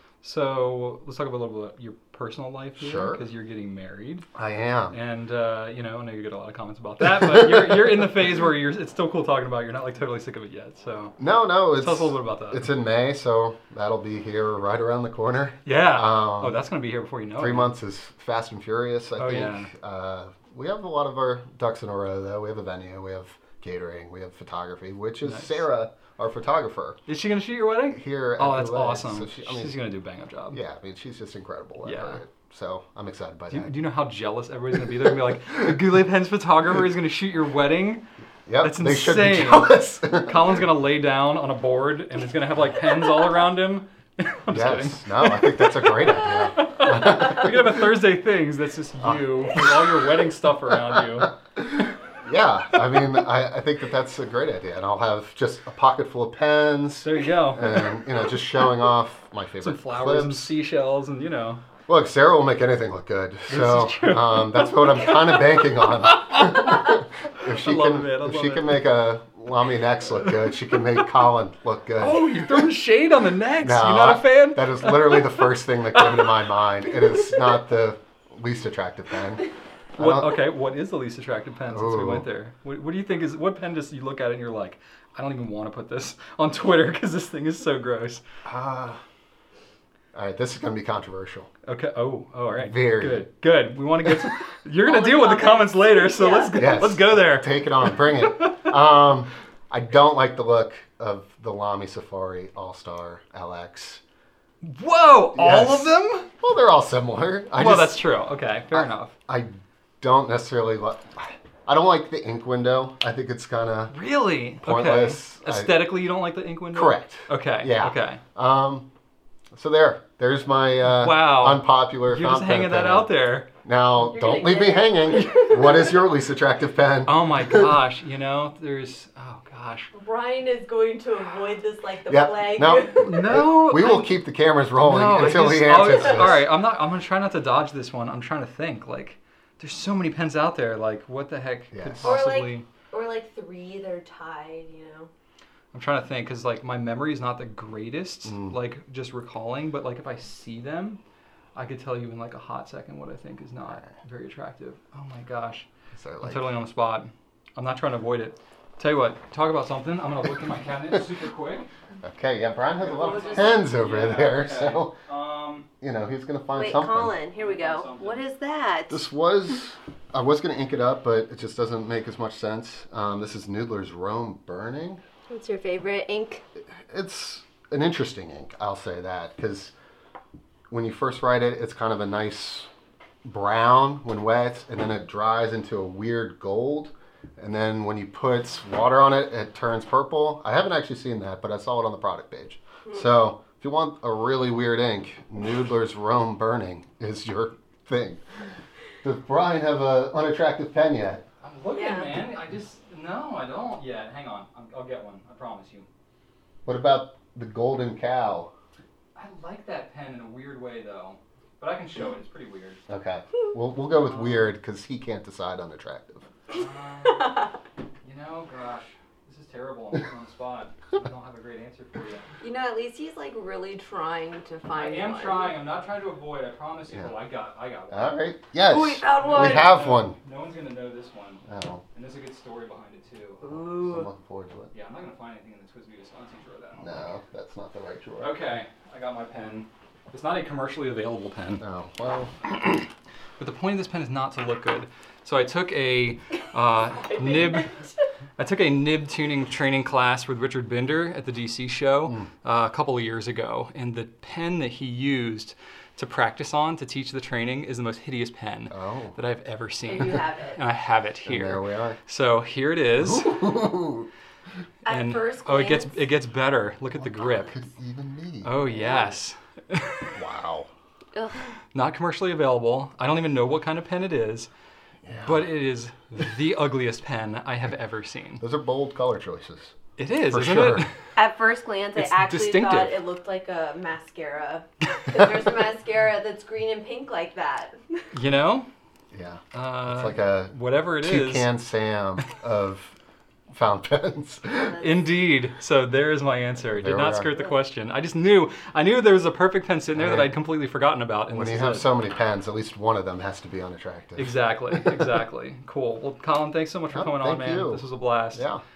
So let's talk about a little bit your personal life here, Sure. because you're getting married, I am. and uh, you know I know you get a lot of comments about that, but you're, you're in the phase where you're it's still cool talking about. it. You're not like totally sick of it yet. So No, no, it's tell us a little bit about that. it's in May, so that'll be here right around the corner. yeah. um, oh, that's gonna be here before you know Three it. months is fast and furious. I Oh, think uh, we have a lot of our ducks in a row, though. We have a venue, we have catering, we have photography, which is Nice. Sarah, our photographer Is she gonna shoot your wedding? here. Oh, at that's the wedding. awesome. So she, I mean, She's gonna do a bang up job. yeah, I mean, she's just incredible. at Yeah. it. So I'm excited by Do you, that. do you know how jealous everybody's gonna be? They're gonna be like, the Goulet Pens photographer is gonna shoot your wedding. Yep, that's they should be insane. jealous. Colin's gonna lay down on a board and it's gonna have like pens all around him. I'm just kidding. yes, no, I think that's a great idea. We could have a Thursday things that's just Ah. you with all your wedding stuff around you. Yeah, I mean, I, I think that that's a great idea, and I'll have just a pocket full of pens. There you go. and you know, just showing off my favorite Some flowers and Uh, clips. seashells and you know. Look, Sarah will make anything look good. So is true. um, that's what I'm kind of banking on. if she I love can, it, I if love she it. can make a Lami Nex look good. She can make Colin look good. Oh, you're throwing shade on the necks. No, you're not a I- fan? That is literally the first thing that came to my mind. It is not the least attractive pen. I What, don't- okay, what is the least attractive pen since we went Ooh. there? What, what do you think is what pen does you look at and you're like, I don't even want to put this on Twitter because this thing is so gross. Ah. all right, this is going to be controversial. Okay. Oh. Oh. All right. Very. Good. Good. We want to get. Some, you're gonna All the deal with the comments comments. later, so let's go, Yeah. Yes. let's go there. Take it on. Bring it. Um, I don't like the look of the Lamy Safari All Star LX. Whoa! All Yes. of them? Well, they're all similar. I well, just, that's true. Okay. Fair enough. I don't necessarily like. I don't like the ink window. I think it's kind of Really? Pointless. I- Okay. Aesthetically, you don't like the ink window. correct. Okay. Yeah. Okay. Um, so there. There's my uh, Wow. unpopular. You're just fountain hanging that opinion. out there. Now, You're don't getting leave me hanging. what is your least attractive pen? Oh my gosh. You know, there's. Oh gosh. Ryan is going to avoid this like the Yeah, plague. no. No. we will I- keep the cameras rolling No, I until just- he answers oh, this. All right, I'm not. I'm gonna try not to dodge this one. I'm trying to think. Like, there's so many pens out there. Like, what the heck could Yes. Or, like- possibly? or like three, they're tied. You know. I'm trying to think because like my memory is not the greatest. Like just recalling, but like if I see them, I could tell you in like a hot second what I think is not very attractive. Oh my gosh, So, I'm like, totally on the spot. I'm not trying to avoid it. Tell you what, talk about something. I'm gonna look in my cabinet super quick. okay, yeah, Brian has a lot of What was this? pens over Yeah, there, okay. so Um, you know he's gonna find Wait, something. Colin. Here we go. What is that? This was I was gonna ink it up, but it just doesn't make as much sense. Um, this is Noodler's Rome Burning. What's your favorite ink? it's an interesting ink, I'll say that, because when you first write it, it's kind of a nice brown when wet, and then it dries into a weird gold. And then when you put water on it, it turns purple. I haven't actually seen that, but I saw it on the product page. So if you want a really weird ink, Noodler's Rome Burning is your thing. Does Brian have an unattractive pen yet? I'm looking, Yeah. man. I just no, I don't yet. Hang on, I'm, I'll get one. I promise you. What about the Golden Cow? I like that pen in a weird way though, but I can show it. It's pretty weird. Okay, we'll, we'll go with weird because he can't decide unattractive. Um, you know, gosh, this is terrible. I'm put on the spot. I don't have a great answer for you. you know, at least he's like really trying to I find. am one. trying. I'm not trying to avoid. I promise you. Yeah. Oh, I got. I got one. All right. Yes. Oh, we found We one. have No- one. No one's gonna know this one, Oh, and there's a good story behind it too. I'm Ooh. looking forward to it. Yeah, I'm not gonna find anything in the Twisby, Wisconsin drawer that. I don't No, that's not the right drawer. like. Okay, I got my pen. It's not a commercially available pen. Oh, well, But the point of this pen is not to look good. So I took a uh, nib. I took a nib tuning training class with Richard Bender at the DC show Mm. uh, a couple of years ago, and the pen that he used to practice on to teach the training is the most hideous pen Oh. that I've ever seen. And you have it. And I have it and there here. we are. So here it is. At and first oh, it gets glance- Oh it gets better. Look at the grip. Could even me. Oh yes. Wow. Ugh. not commercially available. I don't even know what kind of pen it is, but it is the ugliest pen I have ever seen. Those are bold color choices. It is, For isn't sure. it? At first glance, It's I actually thought distinctive. it looked like a mascara. 'Cause there's a mascara that's green and pink like that. You know, Yeah. uh, It's like a whatever it is. toucan Sam of found pens. Indeed. So there is my answer. There Did we not are. skirt the question. I just knew. I knew there was a perfect pen sitting there that Hey. I'd completely forgotten about. And when this you is have it. so many pens, at least one of them has to be unattractive. Exactly. Exactly. cool. Well, Colin, thanks so much for Oh, coming on, thank man. you. This was a blast. Yeah.